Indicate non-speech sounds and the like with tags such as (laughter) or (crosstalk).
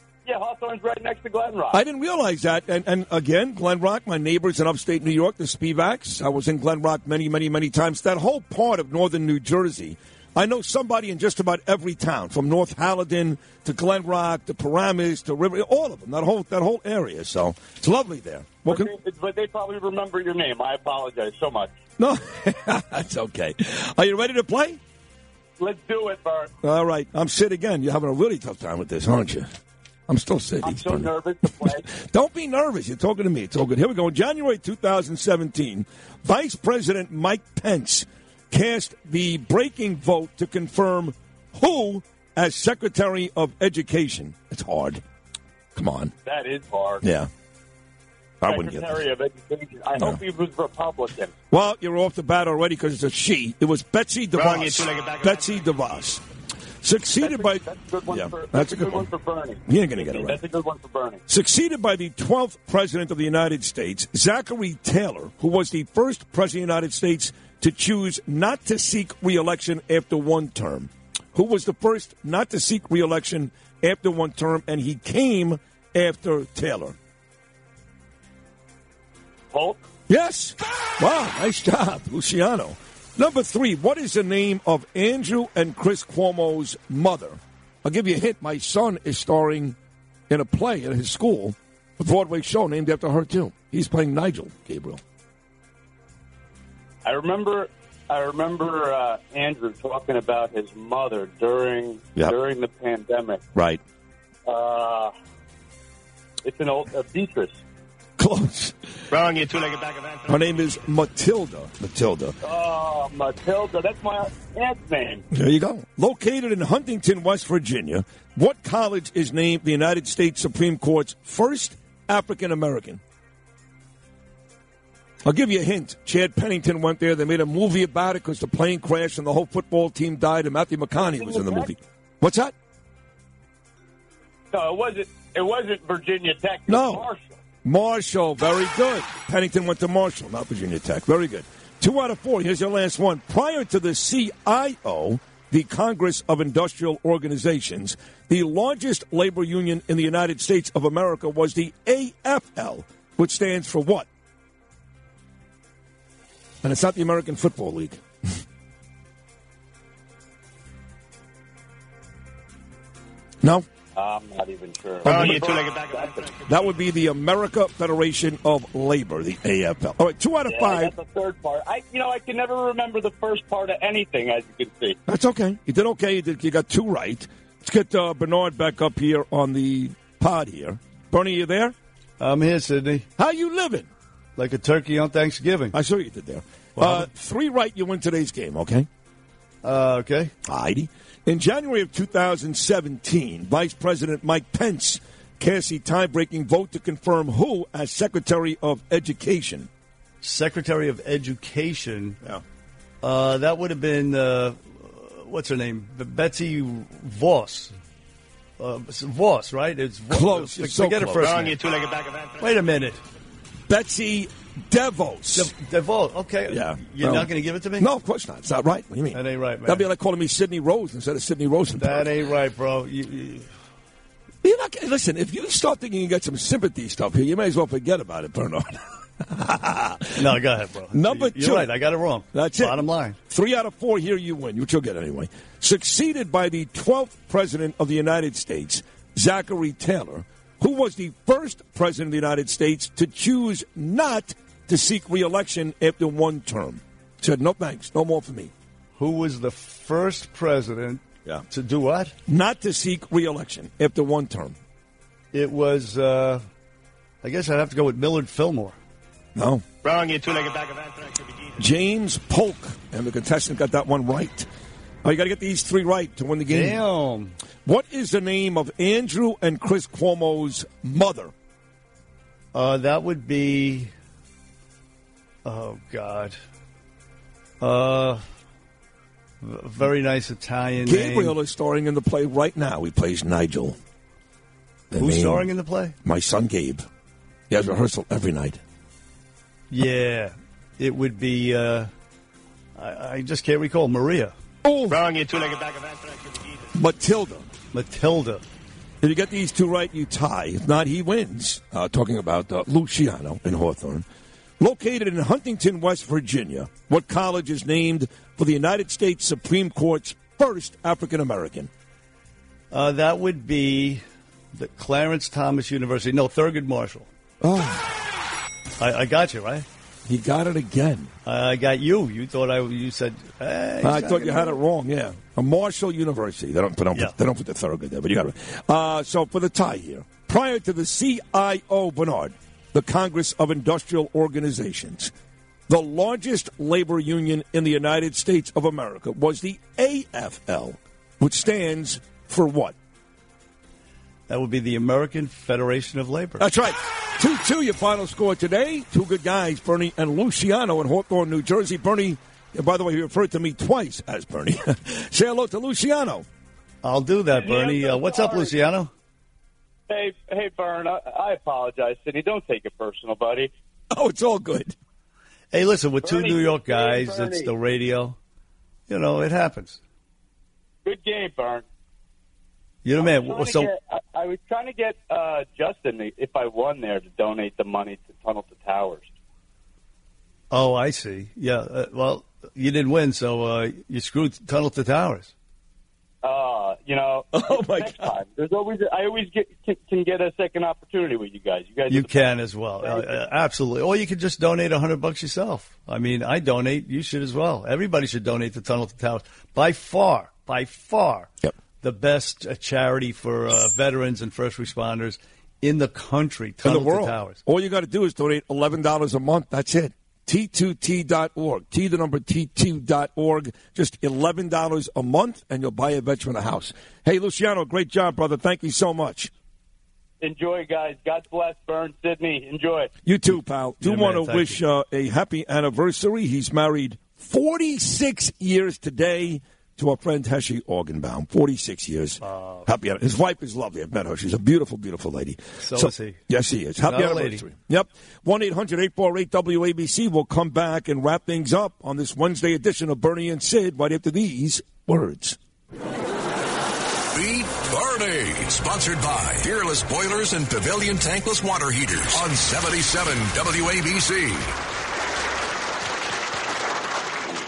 Yeah, Hawthorne's right next to Glen Rock. I didn't realize that. And, and again, Glen Rock, my neighbors in upstate New York, the Spivaks. I was in Glen Rock many, many, many times. That whole part of northern New Jersey, I know somebody in just about every town, from North Halidon to Glen Rock to Paramus to River, all of them. That whole that whole area. So it's lovely there. Well, but, con- they, but they probably remember your name. I apologize so much. no, (laughs) that's okay. Are you ready to play? Let's do it, Bert. All right, I'm Sid again. You're having a really tough time with this, aren't you? I'm still Sid. I'm He's so funny. nervous to play. Don't be nervous. You're talking to me. It's all good. Here we go. In January 2017, Vice President Mike Pence cast the breaking vote to confirm who as Secretary of Education. It's hard. Come on. that is hard. Yeah. I wouldn't get this. Secretary of Education. I No. hope he was Republican. Well, you're off the bat already because it's a she. It was Betsy you two legged DeVos. back. Betsy DeVos. Succeeded by. That's a good one Yeah, for that's, that's a good one. for Bernie. You ain't gonna get it right. That's a good one for Bernie. succeeded by the 12th president of the United States, Zachary Taylor, who was the first president of the United States to choose not to seek reelection after one term. Who was the first not to seek reelection after one term, and he came after Taylor. Polk, Yes. Wow, nice job, Luciano. Number three, what is the name of Andrew and Chris Cuomo's mother? I'll give you a hint. My son is starring in a play at his school, a Broadway show named after her, too. He's playing Nigel Gabriel. I remember. I remember uh, Andrew talking about his mother during Yep. during the pandemic. Right. Uh, it's an old uh, Beatrice. Close. Wrong, you two-legged back of Anthony. Her name is Matilda. Matilda. Oh, Matilda. That's my aunt's name. There you go. Located in Huntington, West Virginia, what college is named the United States Supreme Court's first African American? I'll give you a hint. Chad Pennington went there. They made a movie about it because the plane crashed and the whole football team died, and Matthew McConaughey was in the movie. What's that? No, it wasn't. It wasn't Virginia Tech. It was No. Marshall. Marshall, very good. Pennington went to Marshall, not Virginia Tech. Very good. Two out of four. Here's your last one. Prior to the CIO, the Congress of Industrial Organizations, the largest labor union in the United States of America was the AFL, which stands for what? And it's not the American Football League. (laughs) no? I'm not even sure. Oh, you two legged back of Anthony. That would be the America Federation of Labor, the AFL. All right, two out of Yeah, five. That's the third part. I, you know, I can never remember the first part of anything, as you can see. That's okay. You did okay. You, did, you got two right. Let's get uh, Bernard back up here on the pod here. Bernie, you there? I'm here, Sydney, How you living? like a turkey on Thanksgiving. I saw you did there. Well- uh, three right, you win today's game, okay? Uh, okay. Alrighty. In January of 2017, Vice President Mike Pence cast a tie-breaking vote to confirm who as Secretary of Education. Secretary of Education. Yeah. Uh, that would have been uh, what's her name, B- Betsy Voss. Uh, Voss, right? It's Voss. Close. You're Forget so her close. first Wrong, name. you two legged back of Anthony. Wait a minute. Betsy DeVos. The, the vote. Okay. Yeah. You're No. not going to give it to me? No, of course not. It's not right. What do you mean? That ain't right, man. That'd be like calling me Sidney Rose instead of Sidney Rosenberg. That ain't right, bro. You, you, You're not, listen, if you start thinking you got some sympathy stuff here, you may as well forget about it, Bernard. (laughs) no, go ahead, bro. Number You're two. right. I got it wrong. That's it. Bottom line. Three out of four here, you win, which you'll get anyway. Succeeded by the 12th President of the United States, Zachary Taylor, who was the first President of the United States to choose not to seek reelection after one term. Said, no thanks, no more for me. Who was the first president Yeah. to do what? Not to seek reelection after one term. It was, uh, I guess I'd have to go with Millard Fillmore. No. Wrong, you two legged back of Anthony. Could be Jesus. James Polk, and the contestant got that one right. Oh, you got to get these three right to win the game. Damn. What is the name of Andrew and Chris Cuomo's mother? Uh, that would be, oh, God. Uh, v- very nice Italian Gabriel name. is starring in the play right now. He plays Nigel. The Who's name- starring in the play? My son Gabe. He has rehearsal every night. Yeah. It would be, uh, I, I just can't recall. Maria. Oh, Wrong, you two legged back of Anthony. Could be Jesus. Matilda. Matilda. If you get these two right, you tie. If not, he wins. Uh, talking about uh, Luciano in Hawthorne. Located in Huntington, West Virginia, what college is named for the United States Supreme Court's first African American? Uh, that would be the Clarence Thomas University. No, Thurgood Marshall. Oh. I, I got you, right? He got it again. I I got you. You thought I. You said. eh, he's I not thought you gonna- had it wrong. Yeah, a Marshall University. They don't. They don't, Yeah. put, they don't put the Thurgood there, but you got it. Uh, so for the tie here, prior to the CIO Bernard, the Congress of Industrial Organizations, the largest labor union in the United States of America was the AFL, which stands for what? That would be the American Federation of Labor. That's right. 2 2, your final score today. Two good guys, Bernie and Luciano in Hawthorne, New Jersey. Bernie, and by the way, he referred to me twice as Bernie. (laughs) Say hello to Luciano. I'll do that, Yeah, Bernie. I'm Uh, what's up, sorry. Luciano? Hey, hey, Bern, I, I apologize, Sidney. Don't take it personal, buddy. (laughs) Oh, it's all good. Hey, listen, we're two Bernie, New York hey, guys. Bernie. It's the radio. You know, it happens. Good game, Bern. You know, man. I was So trying to get- I, I was trying to get uh, Justin, if I won there, to donate the money to Tunnel to Towers. Oh, I see. Yeah. Uh, well, you didn't win, so uh, you screwed Tunnel to Towers. Uh, you know, Oh, my next God. time. There's always I always get can, can get a second opportunity with you guys. You guys, are You the can as well. Uh, uh, absolutely. Or you could just donate a 100 bucks yourself. I mean, I donate. You should as well. Everybody should donate to Tunnel to Towers. By far, by far, Yep. the best uh, charity for uh, veterans and first responders in the country. Tunnel to Towers. All you got to do is donate $11 a month. That's it. T2T.org. T the number T2.org. Just $11 a month, and you'll buy a veteran a house. Hey, Luciano, great job, brother. Thank you so much. Enjoy, guys. God bless, Bern, Sydney. Enjoy. You too, pal. Do Yeah, man, want to thank wish uh, a happy anniversary. He's married 46 years today to our friend Heshe Organbaum, 46 years. Happy anni- His wife is lovely. I've met her. She's a beautiful, beautiful lady. So is he. Yes, he is. He's Happy not a lady. anniversary. Yep. 1 800 848 WABC. We'll come back and wrap things up on this Wednesday edition of Bernie and Sid right after these words. Beat Bernie. Sponsored by Fearless Boilers and Pavilion Tankless Water Heaters on 77 WABC.